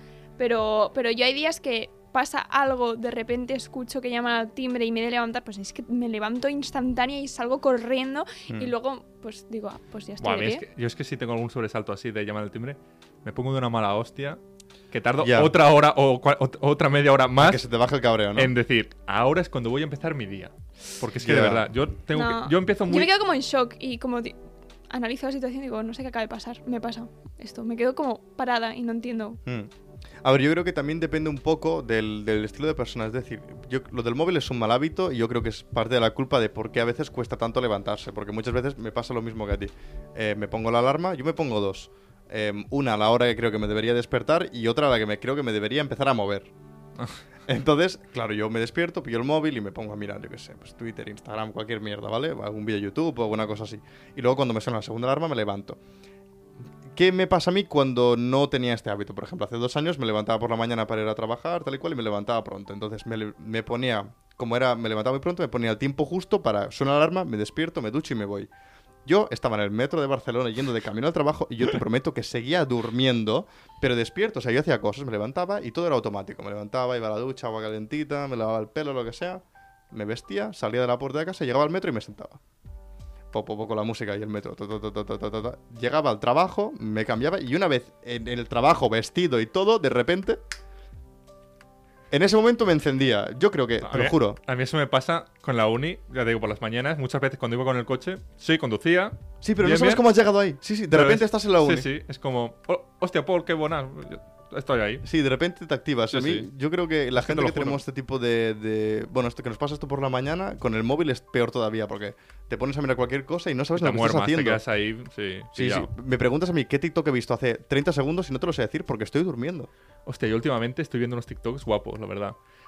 Pero, pero yo hay días que pasa algo, de repente escucho que llaman al timbre y me he de levantar, pues es que me levanto instantánea y salgo corriendo y luego pues digo, ah, pues ya estoy Mm. Buah, a de mí es pie. que- yo es que si tengo algún sobresalto así de llamar al timbre, me pongo de una mala hostia que tardo Ya. otra hora o cua- ot- otra media hora Que más se te baja el cabreo, ¿no? en decir, ahora es cuando voy a empezar mi día. Porque es que Ya. de verdad, yo tengo No. que- yo empiezo Yo me muy quedo como en shock y como di- analizo la situación y digo, no sé qué acaba de pasar, me pasa esto, me quedo como parada y no entiendo. Mm. A ver, yo creo que también depende un poco del, del estilo de persona. Es decir, yo, lo del móvil es un mal hábito y yo creo que es parte de la culpa de por qué a veces cuesta tanto levantarse. Porque muchas veces me pasa lo mismo que a ti. Eh, me pongo la alarma, yo me pongo dos. Em, una a la hora que creo que me debería despertar y otra a la que me creo que me debería empezar a mover. Entonces, claro, yo me despierto, pillo el móvil y me pongo a mirar, yo qué sé, pues Twitter, Instagram, cualquier mierda, ¿vale? Algún vídeo de YouTube o alguna cosa así. Y luego cuando me suena la segunda alarma me levanto. ¿Qué me pasa a mí cuando no tenía este hábito? Por ejemplo, hace dos años me levantaba por la mañana para ir a trabajar, tal y cual, y me levantaba pronto. Entonces me, le- me ponía, como era, me levantaba muy pronto, me ponía el tiempo justo para, suena la alarma, me despierto, me ducho y me voy. Yo estaba en el metro de Barcelona yendo de camino al trabajo y yo te prometo que seguía durmiendo, pero despierto. O sea, yo hacía cosas, me levantaba y todo era automático. Me levantaba, iba a la ducha, agua calentita, me lavaba el pelo, lo que sea. Me vestía, salía de la puerta de casa, llegaba al metro y me sentaba poco a poco la música y el metro. ta, ta, ta, ta, ta, ta, ta, ta. Llegaba al trabajo, me cambiaba y una vez en el trabajo, vestido y todo, de repente... En ese momento me encendía. Yo creo que, A te lo mí- juro. A mí eso me pasa con la uni, ya digo, por las mañanas, muchas veces cuando iba con el coche, sí, conducía. Sí, pero bien, no sabes bien, cómo has llegado ahí. Sí, sí, de pero repente es- estás en la uni. Sí, sí, es como, "Oh, hostia, Paul, qué buena, yo estoy ahí. Sí, de repente te activas. Sí, a mí, sí. yo creo que la Es que gente te lo que juro. tenemos este tipo de, de- Bueno, esto que nos pasa esto por la mañana, con el móvil es peor todavía, porque te pones a mirar cualquier cosa y no sabes Te lo que estás muermas, te haciendo. quedas ahí, sí. Sí, sí. pillado. Me preguntas a mí qué TikTok he visto hace 30 segundos y no te lo sé decir porque estoy durmiendo. Hostia, yo últimamente estoy viendo unos TikToks guapos, la verdad.